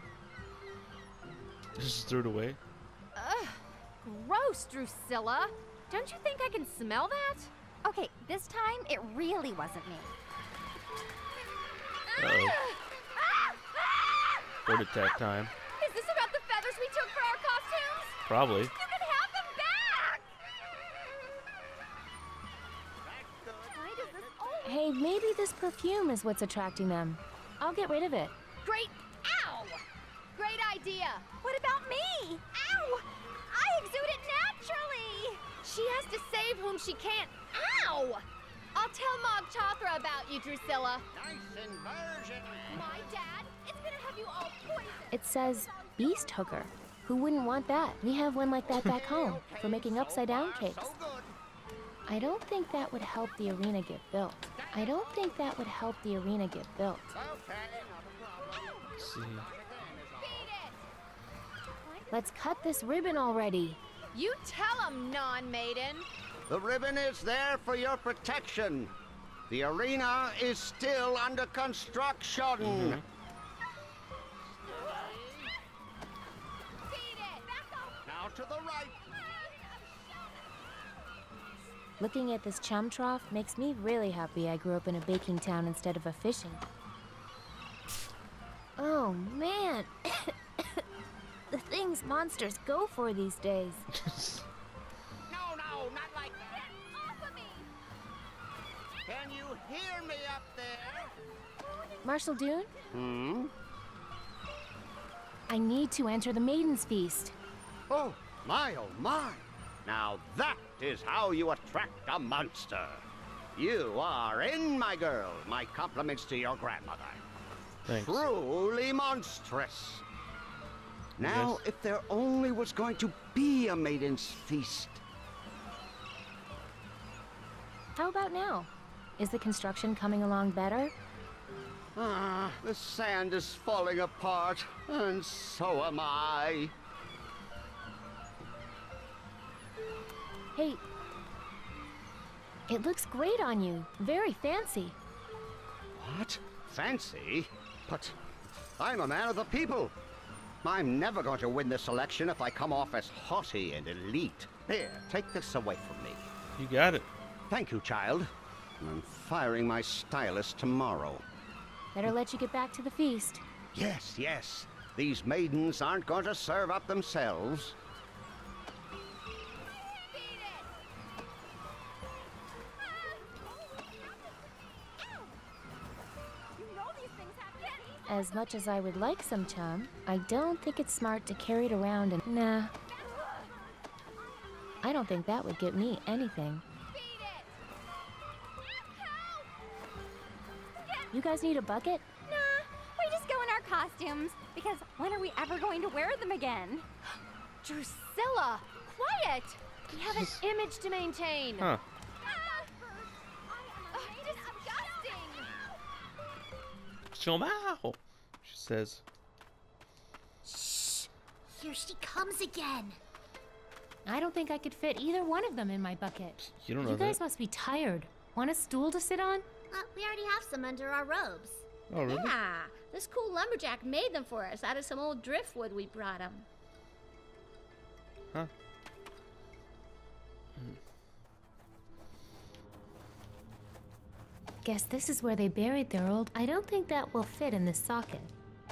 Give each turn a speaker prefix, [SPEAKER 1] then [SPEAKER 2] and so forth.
[SPEAKER 1] Just threw it away.
[SPEAKER 2] Ugh, gross, Drusilla. Don't you think I can smell that?
[SPEAKER 3] Okay, this time it really wasn't me.
[SPEAKER 1] Uh oh. Heart attack time.
[SPEAKER 2] Is this about the feathers we took for our costumes?
[SPEAKER 1] Probably.
[SPEAKER 4] Perfume is what's attracting them. I'll get rid of it.
[SPEAKER 2] Great... Ow! Great idea!
[SPEAKER 3] What about me? Ow! I exude it naturally!
[SPEAKER 2] She has to save whom she can't. Ow! I'll tell Mog Chothra about you, Drusilla.
[SPEAKER 5] Nice inversion.
[SPEAKER 2] My dad is gonna have you all poisoned.
[SPEAKER 4] It says Beast Hooker. Who wouldn't want that? We have one like that back home for making upside down cakes.
[SPEAKER 5] So good.
[SPEAKER 4] I don't think that would help the arena get built. I don't think that would help the arena get built.
[SPEAKER 5] Okay, not a problem.
[SPEAKER 1] Let's see.
[SPEAKER 4] Let's cut this ribbon already.
[SPEAKER 2] You tell him, non-maiden.
[SPEAKER 5] The ribbon is there for your protection. The arena is still under construction. Mm-hmm.
[SPEAKER 2] Beat it! Back off!
[SPEAKER 5] Now to the right.
[SPEAKER 4] Looking at this chum trough makes me really happy I grew up in a baking town instead of a fishing. Oh man! the things monsters go for these days.
[SPEAKER 5] No, no, not like that.
[SPEAKER 2] Get off of me!
[SPEAKER 5] Can you hear me up there?
[SPEAKER 4] Marshal Dune,
[SPEAKER 5] Hmm?
[SPEAKER 4] I need to enter the Maiden's Feast.
[SPEAKER 5] Oh, my, oh, my. Now that is how you attract a monster. You are in, my girl. My compliments to your grandmother.
[SPEAKER 1] Thanks.
[SPEAKER 5] Truly monstrous. Now,
[SPEAKER 1] Yes.
[SPEAKER 5] if there only was going to be a maiden's feast.
[SPEAKER 4] How about now? Is the construction coming along better?
[SPEAKER 5] Ah, the sand is falling apart, and so am I.
[SPEAKER 4] Hey, it looks great on you. Very fancy.
[SPEAKER 5] What? Fancy? But I'm a man of the people. I'm never going to win this election if I come off as haughty and elite. Here, take this away from me.
[SPEAKER 1] You got it.
[SPEAKER 5] Thank you, child. I'm firing my stylist tomorrow.
[SPEAKER 4] Better let you get back to the feast.
[SPEAKER 5] Yes, yes. These maidens aren't going to serve up themselves.
[SPEAKER 4] As much as I would like some chum, I don't think it's smart to carry it around and. Nah. I don't think that would get me anything.
[SPEAKER 2] Beat it!
[SPEAKER 4] You guys need a bucket?
[SPEAKER 3] Nah, we just go in our costumes because when are we ever going to wear them again?
[SPEAKER 2] Drusilla! Quiet! We have an image to maintain.
[SPEAKER 1] Huh.
[SPEAKER 2] Disgusting!
[SPEAKER 1] Chow She says. Shh!
[SPEAKER 3] Here she comes again.
[SPEAKER 4] I don't think I could fit either one of them in my bucket.
[SPEAKER 1] You don't know
[SPEAKER 4] You guys
[SPEAKER 1] that.
[SPEAKER 4] must be tired. Want a stool to sit on?
[SPEAKER 6] Uh, we already have some under our robes.
[SPEAKER 1] Oh, really?
[SPEAKER 6] Yeah, this cool lumberjack made them for us out of some old driftwood we brought him.
[SPEAKER 1] Huh.
[SPEAKER 4] Guess this is where they buried their old. I don't think that will fit in this socket.